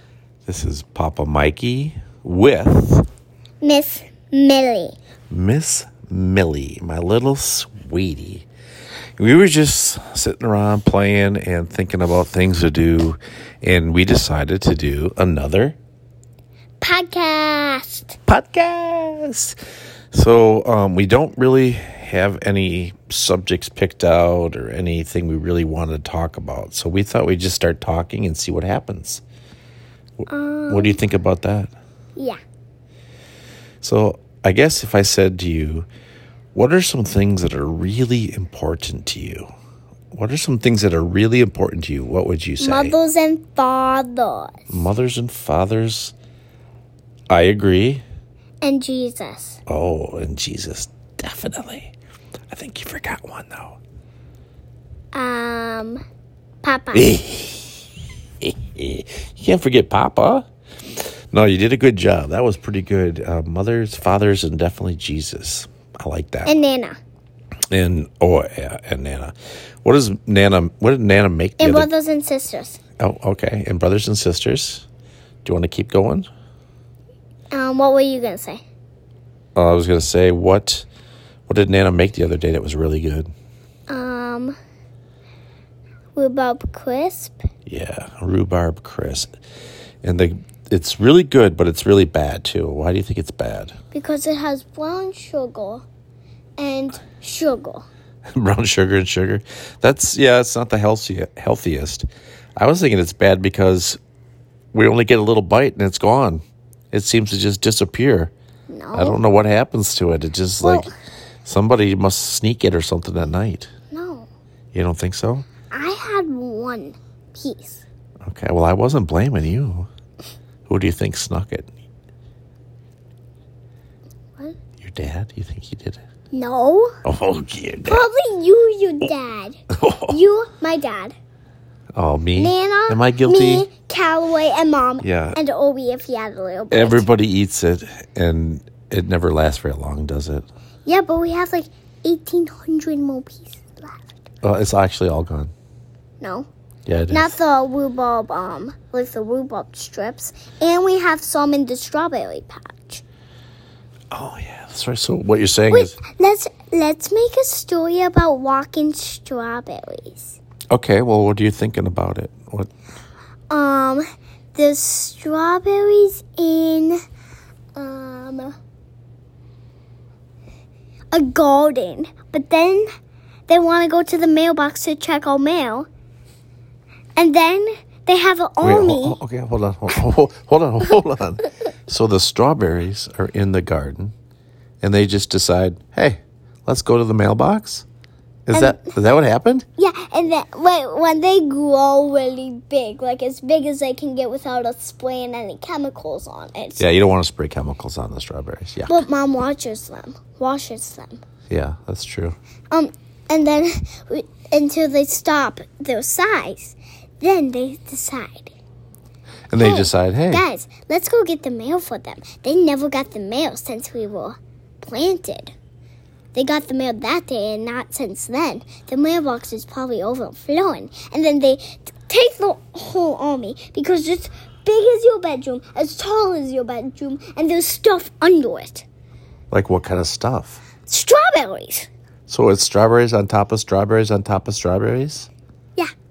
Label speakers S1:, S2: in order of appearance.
S1: This is Papa Mikey with
S2: Miss Millie.
S1: Miss Millie, my little sweetie. We were just sitting around playing and thinking about things to do, and we decided to do another
S2: Podcast.
S1: podcast. So um, we don't really have any subjects picked out or anything we really wanted to talk about. So we thought we'd just start talking and see what happens. Wh- what do you think about that?
S2: Yeah.
S1: So I guess if I said to you, what are some things that are really important to you? What are some things that are really important to you? What would you say?
S2: Mothers and fathers.
S1: Mothers and fathers. I agree.
S2: And Jesus.
S1: Oh, and Jesus, definitely. I think you forgot one though.
S2: Um, Papa.
S1: Eh. you can't forget Papa. No, you did a good job. That was pretty good. Uh, mothers, fathers, and definitely Jesus. I like that.
S2: and Nana.
S1: And oh, yeah, and Nana. What does Nana? What did Nana make? The
S2: And
S1: other,
S2: brothers and sisters.
S1: oh, okay. And brothers and sisters. Do you want to keep going?
S2: Um, what were you going to say?
S1: Uh, I was gonna say what. What did Nana make the other day that was really good?
S2: Um, rhubarb crisp.
S1: Yeah, rhubarb crisp, and the it's really good, but it's really bad too. Why do you think it's bad?
S2: Because it has brown sugar and sugar.
S1: Brown sugar and sugar. That's yeah, it's not the healthy, healthiest. I was thinking it's bad because we only get a little bite and it's gone. It seems to just disappear.
S2: No.
S1: I don't know what happens to it. It just
S2: Well-
S1: like somebody must sneak it or something at night.
S2: No.
S1: You don't think so?
S2: I had one piece.
S1: Okay. Well, I wasn't blaming you. Who do you think snuck it?
S2: What?
S1: Your dad? You think he did it?
S2: No.
S1: Oh, your dad.
S2: Probably you, your dad. you, my dad.
S1: Oh, me?
S2: Nana,
S1: Am I guilty?
S2: Me, Callaway, and Mom.
S1: Yeah.
S2: And Obi if he had a little bit.
S1: Everybody eats it, and it never lasts very long, does it?
S2: yeah, but we have like 1,800 more pieces left.
S1: Well, it's actually all gone.
S2: No.
S1: Yeah, it is.
S2: Not the rhubarb, um, like the rhubarb strips. And we have some in the strawberry patch.
S1: Oh, yeah, that's right. So what you're saying
S2: Wait,
S1: is
S2: let's let's make a story about walking strawberries.
S1: okay. Well, what are you thinking about it? What?
S2: Um, there's strawberries in, um, a garden. But then they want to go to the mailbox to check our mail. And then they have an
S1: Wait,
S2: army.
S1: ho- ho- okay, hold on, hold, hold, hold on, hold on. so the strawberries are in the garden, and they just decide, hey, let's go to the mailbox. Is that is that what happened?
S2: Yeah, and then wait, when they grow really big, like as big as they can get without us spraying any chemicals on it.
S1: Yeah, you don't want to spray chemicals on the strawberries. Yeah,
S2: But mom watches them, washes them.
S1: yeah, that's true.
S2: Um, and then we, until they stop their size, then they decide,
S1: And they
S2: Hey,
S1: decide, hey,
S2: guys, let's go get the mail for them. They never got the mail since we were planted. They got the mail that day and not since then. The mailbox is probably overflowing. And then they t- take the whole army because it's big as your bedroom, as tall as your bedroom, and there's stuff under it.
S1: like what kind of stuff?
S2: Strawberries.
S1: So it's strawberries on top of strawberries on top of strawberries?
S2: Yeah.